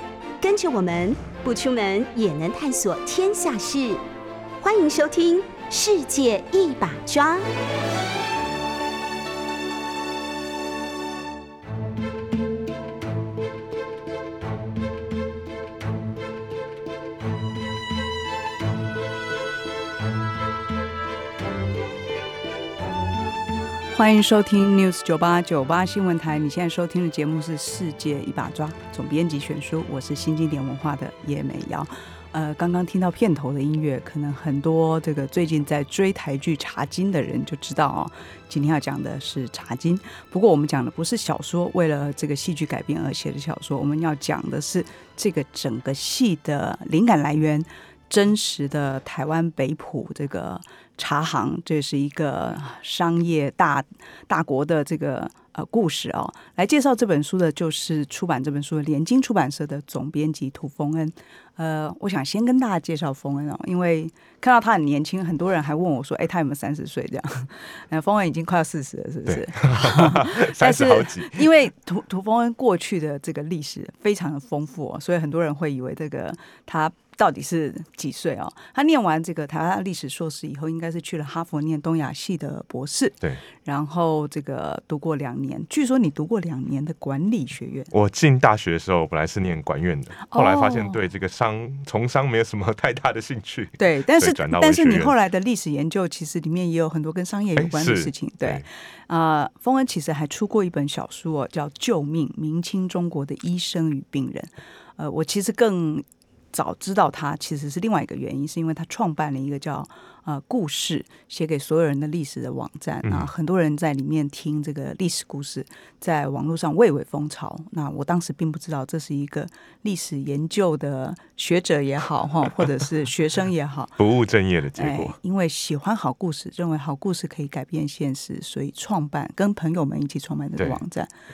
跟着我们不出门也能探索天下事，欢迎收听《世界一把抓》。欢迎收听 News 九八九八新闻台。你现在收听的节目是《世界一把抓》，总编辑选书，我是新经典文化的叶美瑶。呃，刚刚听到片头的音乐，可能很多这个最近在追台剧《茶经》的人就知道哦，今天要讲的是《茶经》。不过我们讲的不是小说，为了这个戏剧改编而写的小说，我们要讲的是这个整个戏的灵感来源。真实的台湾北浦这个茶行，这是一个商业大大国的这个呃故事哦。来介绍这本书的就是出版这本书的联经出版社的总编辑涂峰恩。呃，我想先跟大家介绍峰恩哦，因为看到他很年轻，很多人还问我说：“哎，他有没有三十岁？”这样， 呃，峰恩已经快要四十了，是不是？ 三十好几， 因为涂涂峰恩过去的这个历史非常的丰富、哦，所以很多人会以为这个他到底是几岁哦？他念完这个台湾历史硕士以后，应该是去了哈佛念东亚系的博士，对然后这个读过两年，据说你读过两年的管理学院，我进大学的时候本来是念管院的，后来发哦现对这个商从商没有什么 太大的兴趣。对，但是转到但是文学你院后来的历史研究其实里面也有很多跟商业有哎关的是事情，对。啊，丰恩其实还出过一本小说、哦，叫《救命：明清中国的医生与病人》。呃，我其实更早知道他，其实是另外一个原因，是因为他创办了一个叫呃故事写给所有人的历史的网站啊，那很多人在里面听这个历史故事，在网络上蔚为风潮。那我当时并不知道这是一个历史研究的学者也好哈，或者是学生也好，不务正业的结哎，果。因为喜欢好故事，认为好故事可以改变现实，所以创办跟朋友们一起创办这个对网站。